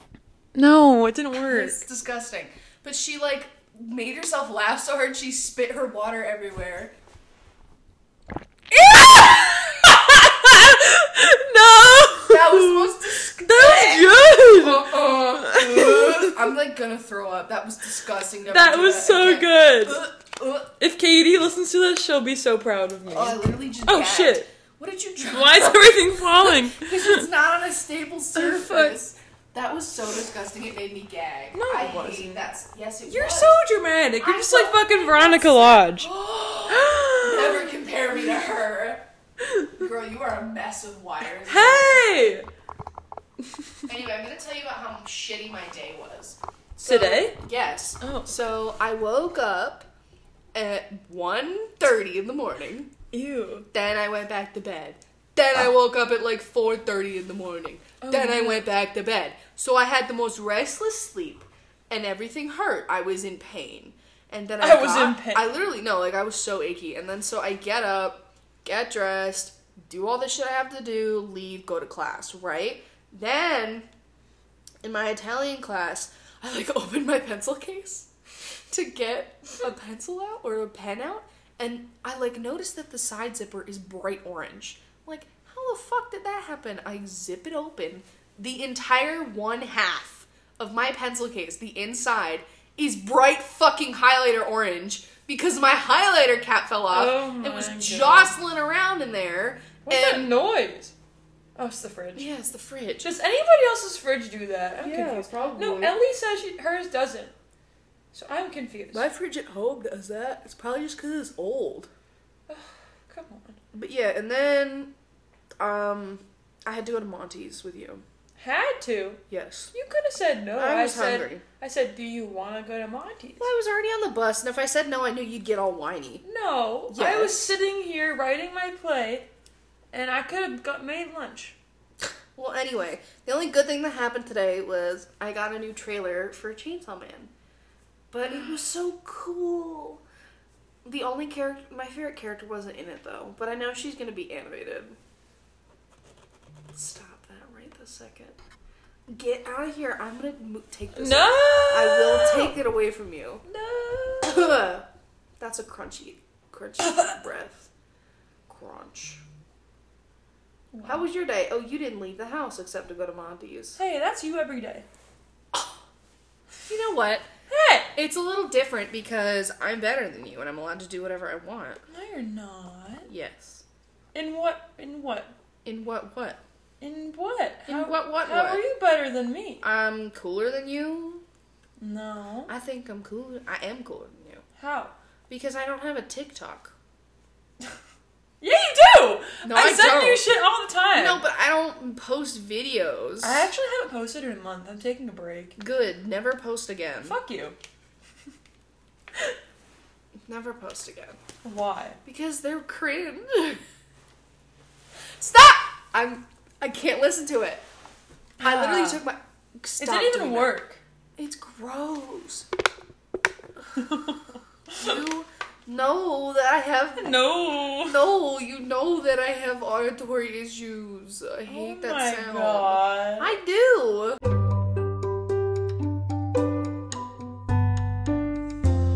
No, it didn't work. It's disgusting. But she like made herself laugh so hard she spit her water everywhere. no. That was Oh, the most disgusting. That Uh, I'm like gonna throw up. That was disgusting. Never That do was so again. good. Uh, uh. If Katie listens to this, she'll be so proud of me. Oh, I literally just. Oh, gagged. shit. What did you drop? Why is everything falling? Because it's not on a stable surface. That was so disgusting. It made me gag. No, it I wasn't. hate that. Yes, it You're was. so dramatic. You're I just like know. fucking Veronica Lodge. Never compare me to her, girl. You are a mess of wires. hey! Anyway, I'm gonna tell you about how shitty my day was. Today? Yes. Oh. So I woke up at 1.30 in the morning. Ew. Then I went back to bed. Then Ah. I woke up at like 4:30 in the morning. Oh, then I went back to bed. So I had the most restless sleep and everything hurt. I was in pain. And then I, I was got- in pain. I literally no, like I was so achy. And then so I get up, get dressed, do all the shit I have to do, leave, go to class, right? Then in my Italian class, I like opened my pencil case to get a pencil out or a pen out, and I like noticed that the side zipper is bright orange. I'm like, how the fuck did that happen? I zip it open. The entire one half of my pencil case, the inside, is bright fucking highlighter orange because my highlighter cap fell off. Oh it was my God. jostling around in there. What's that and noise? Oh, it's the fridge. yeah, it's the fridge. Does anybody else's fridge do that? I'm confused. probably. No, Ellie says she, hers doesn't. So I'm confused. My fridge at home does that. It's probably just because it's old. Come on. But yeah, and then, um, I had to go to Monty's with you. Had to. Yes. You could have said no. Oh, I was said, hungry. I said, do you want to go to Monty's? Well, I was already on the bus, and if I said no, I knew you'd get all whiny. No. I Yes. was sitting here writing my play, and I could have got made lunch. Well, anyway, the only good thing that happened today was I got a new trailer for Chainsaw Man. But it was so cool. The only character, my favorite character wasn't in it though, but I know she's gonna be animated. Stop that right this second. Get out of here. I'm gonna mo- take this. No. I will take it away from you. No. That's a crunchy, crunchy breath. Crunch. How was your day? Oh, you didn't leave the house except to go to Monty's. Hey, that's you every day. You know what? Hey. It's a little different because I'm better than you and I'm allowed to do whatever I want. No, you're not. Yes. In what? In what? In what what? In what? In what what How what? are you better than me? I'm cooler than you. No. I think I'm cooler. I am cooler than you How? because I don't have a TikTok. Yeah, you do. No, I, I send you don't. shit all the time. No, but I don't post videos. I actually haven't posted in a month. I'm taking a break. Good. Never post again. Fuck you. Never post again. Why? Because they're cringe. Stop! I'm. I can't listen to it. I Ah. literally took my. Stop it didn't even doing that. work. It's gross. You know that I have. no. No, you know that I have auditory issues. I hate oh that my sound. god. I do.